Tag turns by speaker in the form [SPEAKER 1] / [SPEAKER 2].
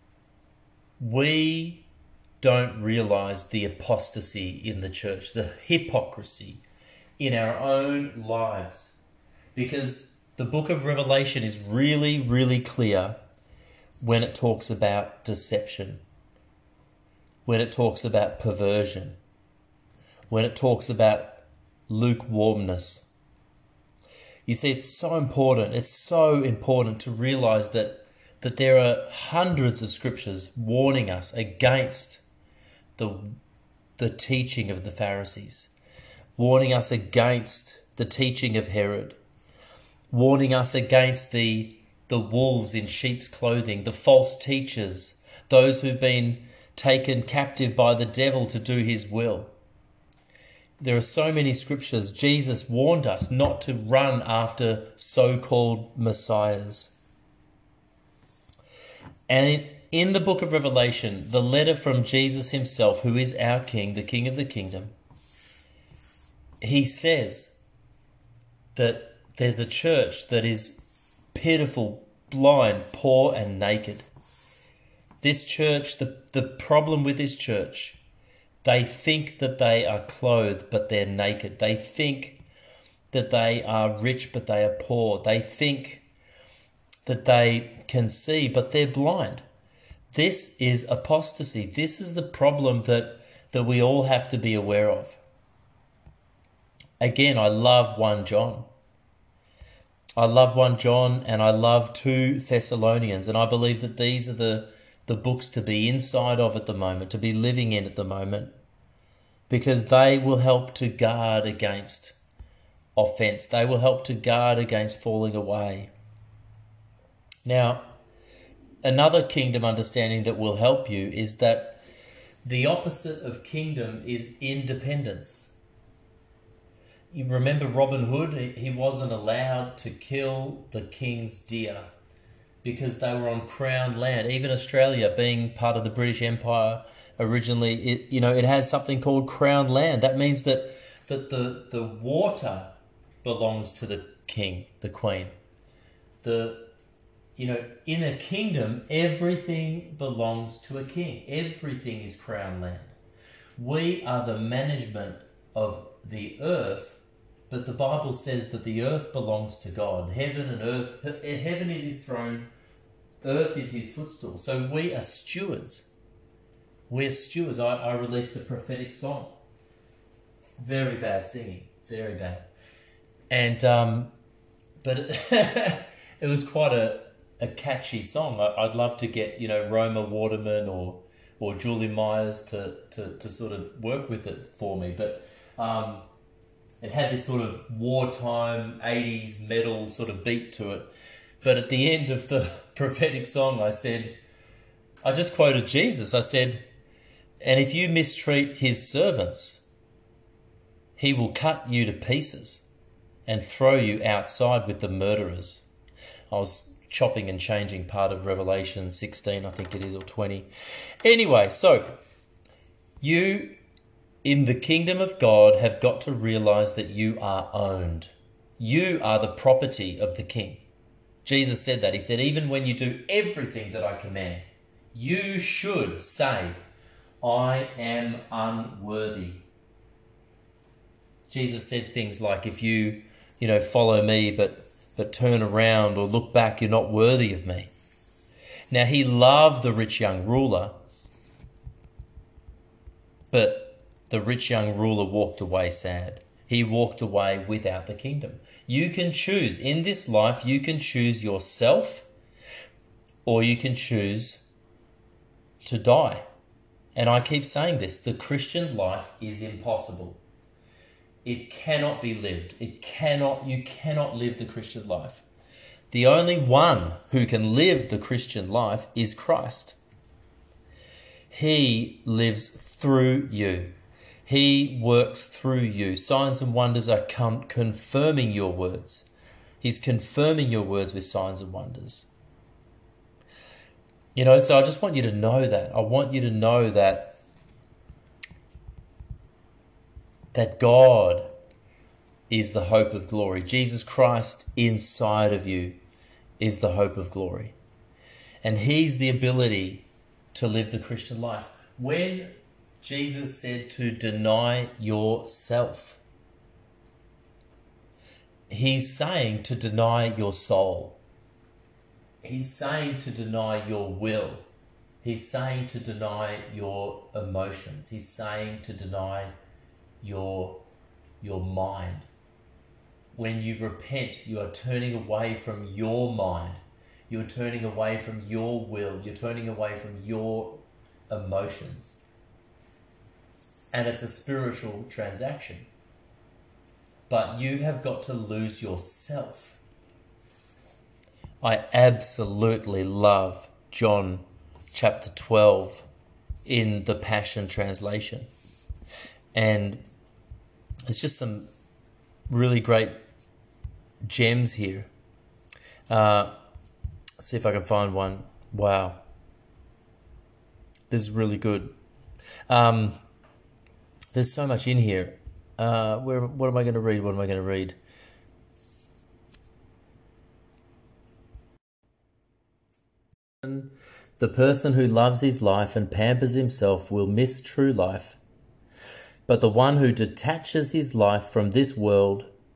[SPEAKER 1] we don't realize the apostasy in the church, the hypocrisy in our own lives. Because the book of Revelation is really, really clear when it talks about deception, when it talks about perversion, when it talks about lukewarmness. You see, it's so important. It's so important to realize that that there are hundreds of scriptures warning us against the, the teaching of the Pharisees, warning us against the teaching of Herod, warning us against the, the wolves in sheep's clothing, the false teachers, those who've been taken captive by the devil to do his will. There are so many scriptures. Jesus warned us not to run after so called messiahs. And in the book of Revelation, the letter from Jesus himself, who is our King, the King of the kingdom, he says that there's a church that is pitiful, blind, poor, and naked. This church, the, the problem with this church, they think that they are clothed, but they're naked. They think that they are rich, but they are poor. They think that they can see, but they're blind. This is apostasy. This is the problem that, that we all have to be aware of. Again, I love 1 John. I love 1 John and I love 2 Thessalonians, and I believe that these are the, the books to be inside of at the moment, to be living in at the moment, because they will help to guard against offense. They will help to guard against falling away. Now, another kingdom understanding that will help you is that the opposite of kingdom is independence. You remember Robin Hood? He wasn't allowed to kill the king's deer because they were on crown land. Even Australia, being part of the British Empire originally, it you know it has something called crown land. That means that that the the water belongs to the king, the queen. The you know, in a kingdom, everything belongs to a king. Everything is crown land. We are the management of the earth, but the Bible says that the earth belongs to God. Heaven and earth, heaven is his throne, earth is his footstool. So we are stewards. We're stewards. I, I released a prophetic song. Very bad singing, very bad. And, um, but it, was quite a, a catchy song. I, would love to get you know Roma Waterman or or Julie Myers to, to, to sort of work with it for me, but um, it had this sort of wartime '80s metal sort of beat to it. But at the end of the prophetic song, I said, I just quoted Jesus. I said, "And if you mistreat His servants, He will cut you to pieces." And throw you outside with the murderers. I was chopping and changing part of Revelation 16, I think it is, or 20. Anyway, so you in the kingdom of God have got to realize that you are owned. You are the property of the king. Jesus said that. He said, even when you do everything that I command, you should say, I am unworthy. Jesus said things like, if you, you know, follow me, but but turn around or look back, you're not worthy of me. Now, he loved the rich young ruler, but the rich young ruler walked away sad. He walked away without the kingdom. You can choose. In this life, you can choose yourself or you can choose to die. And I keep saying this the Christian life is impossible. It cannot be lived. It cannot, you cannot live the Christian life. The only one who can live the Christian life is Christ. He lives through you. He works through you. Signs and wonders are con- confirming your words. He's confirming your words with signs and wonders. You know, so I just want you to know that. I want you to know that that God is the hope of glory. Jesus Christ inside of you is the hope of glory. And he's the ability to live the Christian life. When Jesus said to deny yourself, he's saying to deny your soul. He's saying to deny your will. He's saying to deny your emotions. He's saying to deny your, your mind. When you repent, you are turning away from your mind. You're turning away from your will. You're turning away from your emotions. And it's a spiritual transaction. But you have got to lose yourself. I absolutely love John chapter 12 in the Passion Translation. And it's just some really great gems here. Uh, see if I can find one. Wow. This is really good. Um, there's so much in here. Uh, where, what am I going to read? What am I going to read? The person who loves his life and pampers himself will miss true life. But the one who detaches his life from this world